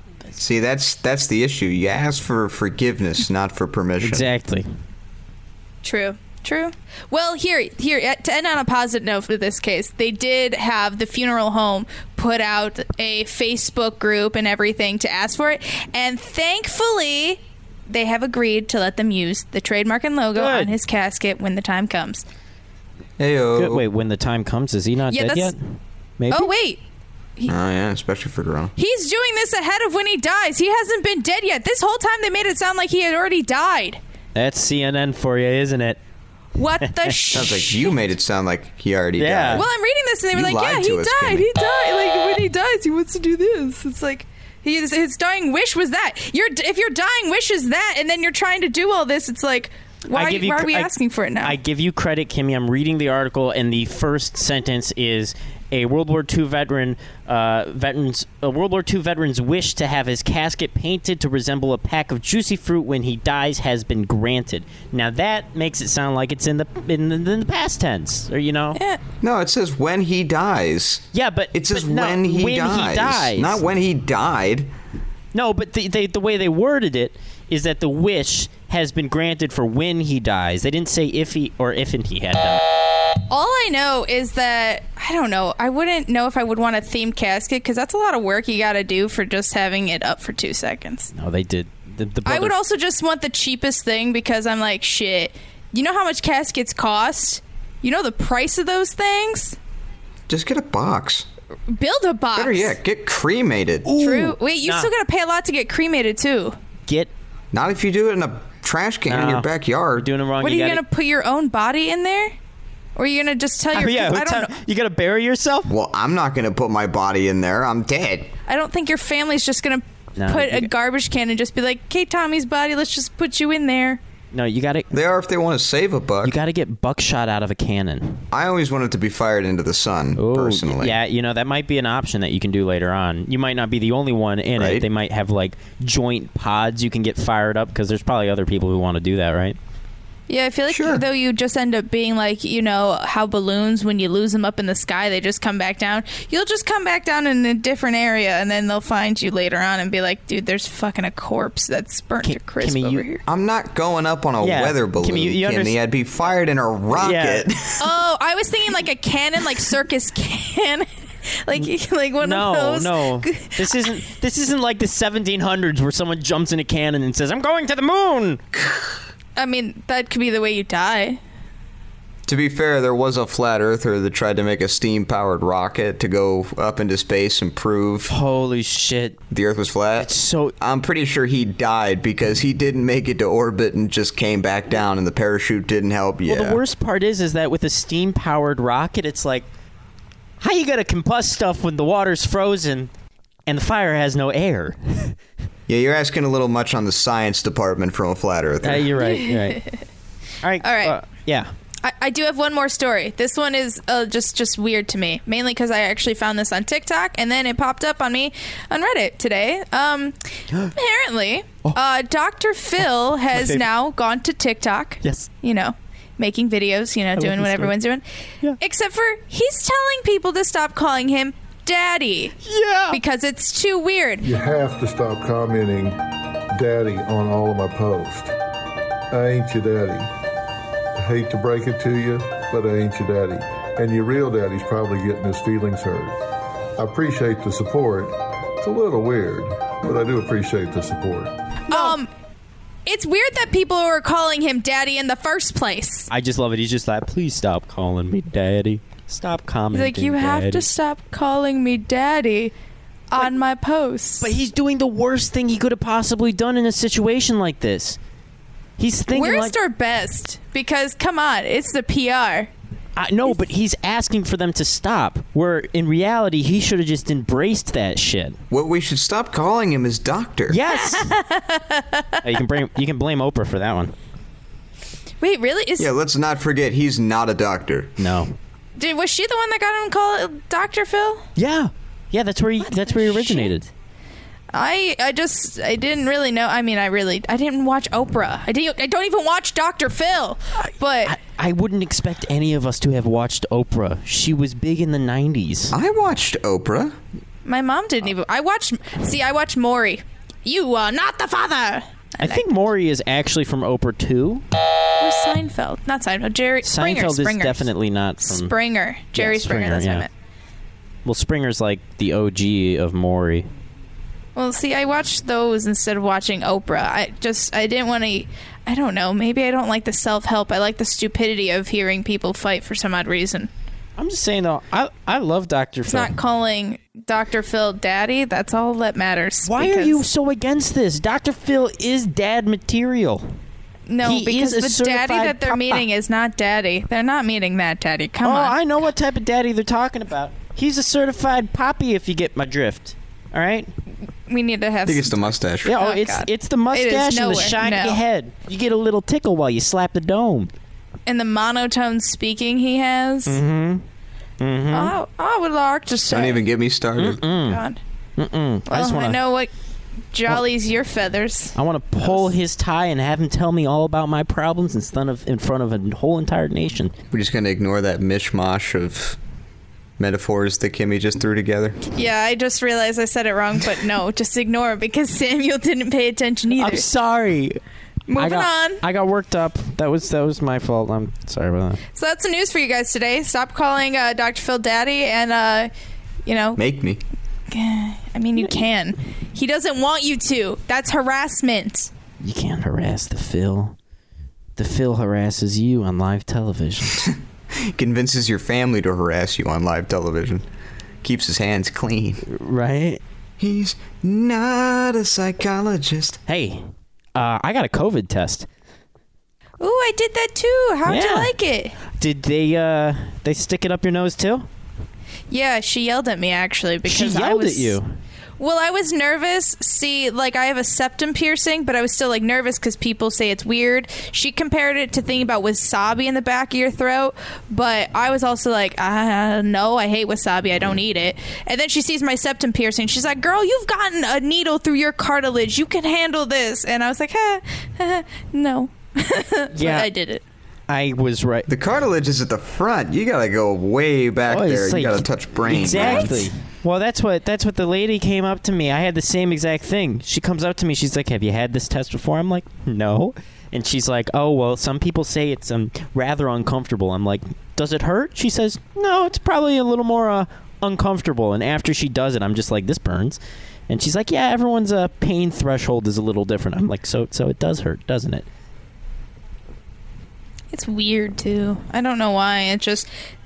See, that's that's the issue. You ask for forgiveness, not for permission. exactly. True. True. Well, here, here uh, to end on a positive note for this case, they did have the funeral home put out a Facebook group and everything to ask for it, and thankfully, they have agreed to let them use the trademark and logo Good. on his casket when the time comes. Heyo. Good. Wait, when the time comes, is he not Yeah, dead that's- yet? Maybe. Oh wait, Oh yeah, especially for Corona. he's doing this ahead of when he dies. He hasn't been dead yet. This whole time they made it sound like he had already died. That's CNN for you, isn't it? What the sh? Sounds like you made it sound like he already Yeah. died. Well, I'm reading this and they were You like, lied yeah, to he us, Kimmy. died. He died. Like when he dies, he wants to do this. It's like his his dying wish was that. Your if your dying wish is that, and then you're trying to do all this, it's like why, why cre- are we I- asking for it now? I give you credit, Kimmy. I'm reading the article, and the first sentence is a World War II veteran, uh, veterans, a World War II veteran's wish to have his casket painted to resemble a pack of juicy fruit when he dies has been granted. Now that makes it sound like it's in the in the, in the past tense, or you know, yeah, no, it says when he dies. but It says but no, when, he, when dies. he dies, Not when he died. No, but the, they, the way they worded it is that the wish has been granted for when he dies. They didn't say if he or if and he had died. all I know is that I don't know. I wouldn't know if I would want a themed casket because that's a lot of work you got to do for just having it up for two seconds. No, they did. The, the I would brother- also just want the cheapest thing because I'm like shit. You know how much caskets cost? You know the price of those things? Just get a box. Build a box. Better yet, get cremated. True. Wait, you nah. still gotta pay a lot to get cremated too. get Not if you do it in a trash can in No. your We're backyard. doing it wrong. What are you you gotta, gonna put your own body in there? Or are you gonna just tell your? yeah, I tell- don't. know. you gotta bury yourself. well, I'm not going to put my body in there. I'm dead. I don't think your family's just gonna No, put you a got- garbage can and just be like, "Okay, Tommy's body. Let's just put you in there." No, you gotta They are if they want to save a buck. you gotta get buckshot out of a cannon. I always wanted to be fired into the sun, Ooh, personally. yeah, you know that might be an option that you can do later on. You might not be the only one in it. Right. They might have like joint pods you can get fired up because there's probably other people who want to do that, right? Yeah, I feel like Sure. though you just end up being like, you know, how balloons when you lose them up in the sky, they just come back down. You'll just come back down in a different area, and then they'll find you later on and be like, "Dude, there's fucking a corpse that's burnt Kim- to crisp Kimmy, over you- here." I'm not going up on a Yeah. weather Kimmy, balloon, you- you Kimmy. underst- I'd be fired in a rocket. Oh, I was thinking like a cannon, like circus cannon, like like one no, of those. no, this isn't this isn't like the 1700s where someone jumps in a cannon and says, "I'm going to the moon." I mean, that could be the way you die. To be fair, there was a flat earther that tried to make a steam powered rocket to go up into space and prove Holy shit! the Earth was flat. so- I'm pretty sure he died because he didn't make it to orbit and just came back down, and the parachute didn't help. Yeah, Well, the worst part is, is that with a steam-powered rocket, it's like, how you gonna combust stuff when the water's frozen and the fire has no air? yeah, you're asking a little much on the science department from a flat earther. Uh, you're right. You're right. All right. All right. uh, yeah. I, I do have one more story. This one is uh, just just weird to me, mainly because I actually found this on TikTok and then it popped up on me on Reddit today. Um, apparently, uh, Dr. Phil has Oh. favorite. now gone to TikTok. Yes. you know, making videos, you know, doing this what story. everyone's doing. Yeah. Except for he's telling people to stop calling him daddy Yeah. because it's too weird. You have to stop commenting daddy on all of my posts. I ain't your daddy. I hate to break it to you, but I ain't your daddy. And your real daddy's probably getting his feelings hurt. I appreciate the support. It's a little weird, but I do appreciate the support. Um, it's weird that people were calling him daddy in the first place. I just love it. He's just like, please stop calling me daddy. Stop He's commenting. like, you have Daddy." to stop calling me daddy on my posts. But he's doing the worst thing he could have possibly done in a situation like this. He's thinking Where's like, our best? Because come on, it's the PR. I, no, but he's asking for them to stop. Where in reality, he should have just embraced that shit. What we should stop calling him is doctor. Yes. Hey, you can bring. You can blame Oprah for that one. Wait, really? Is Yeah, let's not forget he's not a doctor. No. did, was she the one that got him called Dr. Phil? Yeah. Yeah. That's where he. that's where he originated. I I just I didn't really know. I mean, I really I didn't watch Oprah. I didn't. I don't even watch Dr. Phil. But I, I wouldn't expect any of us to have watched Oprah. She was big in the '90s. I watched Oprah. my mom didn't even. I watched. See, I watched Maury. You are not the father. I think Maury is actually from Oprah too. Or Seinfeld, not Seinfeld. Jerry Springer. Seinfeld Springer. is definitely not from. Springer. Jerry Springer. Springer, That's what I yeah. meant. Well, Springer's like the OG of Maury. Well, see, I watched those instead of watching Oprah. I just I didn't want to. I don't know. Maybe I don't like the self help. I like the stupidity of hearing people fight for some odd reason. I'm just saying though, I I love Doctor It's Phil. not calling Dr. Phil daddy. That's all that matters. Why are because- you so against this? Dr. Phil is dad material. No, He because is a the daddy certified that they're papa. meeting is not daddy. They're not meeting that daddy. Come oh, on. I know what type of daddy they're talking about. He's a certified poppy if you get my drift. All right? we need to have. I think it's some- the mustache. Yeah, oh, Oh, it's God. it's the It is mustache and the nowhere. shiny No. head. You get a little tickle while you slap the dome. and the monotone speaking he has. Mm-hmm. Mm-hmm. I, I would like to say. Don't even get me started. God. Mm-mm. I Well, just I, want to know what jollies your feathers. I want to pull his tie and have him tell me all about my problems instead of in front of a whole entire nation. We're just gonna ignore that mishmash of metaphors that Kimmy just threw together. Yeah, I just realized I said it wrong, but no, just ignore it because Samuel didn't pay attention either. I'm sorry. I Moving got, on. I got worked up. That was that was my fault. I'm sorry about that. So that's the news for you guys today. Stop calling uh, Dr. Phil daddy and, uh, you know, Make me. I mean, you can. He doesn't want you to. That's harassment. You can't harass the Phil. The Phil harasses you on live television. Convinces your family to harass you on live television. Keeps his hands clean. right? He's not a psychologist. Hey, uh, I got a COVID test. Ooh, I did that too. How'd you Yeah. like it? Did they uh they stick it up your nose too? Yeah, she yelled at me actually because She I yelled was, at you. Well, I was nervous. See, like I have a septum piercing, but I was still like nervous because people say it's weird. She compared it to thinking about wasabi in the back of your throat, but I was also like, ah, no, I hate wasabi. I don't eat it. And then she sees my septum piercing. She's like, girl, you've gotten a needle through your cartilage. You can handle this. And I was like, huh, no. Yeah. but I did it. I was right. The cartilage is at the front. You gotta go way back Oh, it's there. like- you gotta touch brain. man. Exactly. Well, that's what that's what the lady came up to me. I had the same exact thing. She comes up to me. She's like, "Have you had this test before?" I'm like, "No." And she's like, "Oh, well, some people say it's um rather uncomfortable." I'm like, "Does it hurt?" She says, "No, it's probably a little more uh, uncomfortable." And after she does it, I'm just like, "This burns." And she's like, "Yeah, everyone's uh, pain threshold is a little different." I'm like, "So so it does hurt, doesn't it?" It's weird too. I don't know why. It just.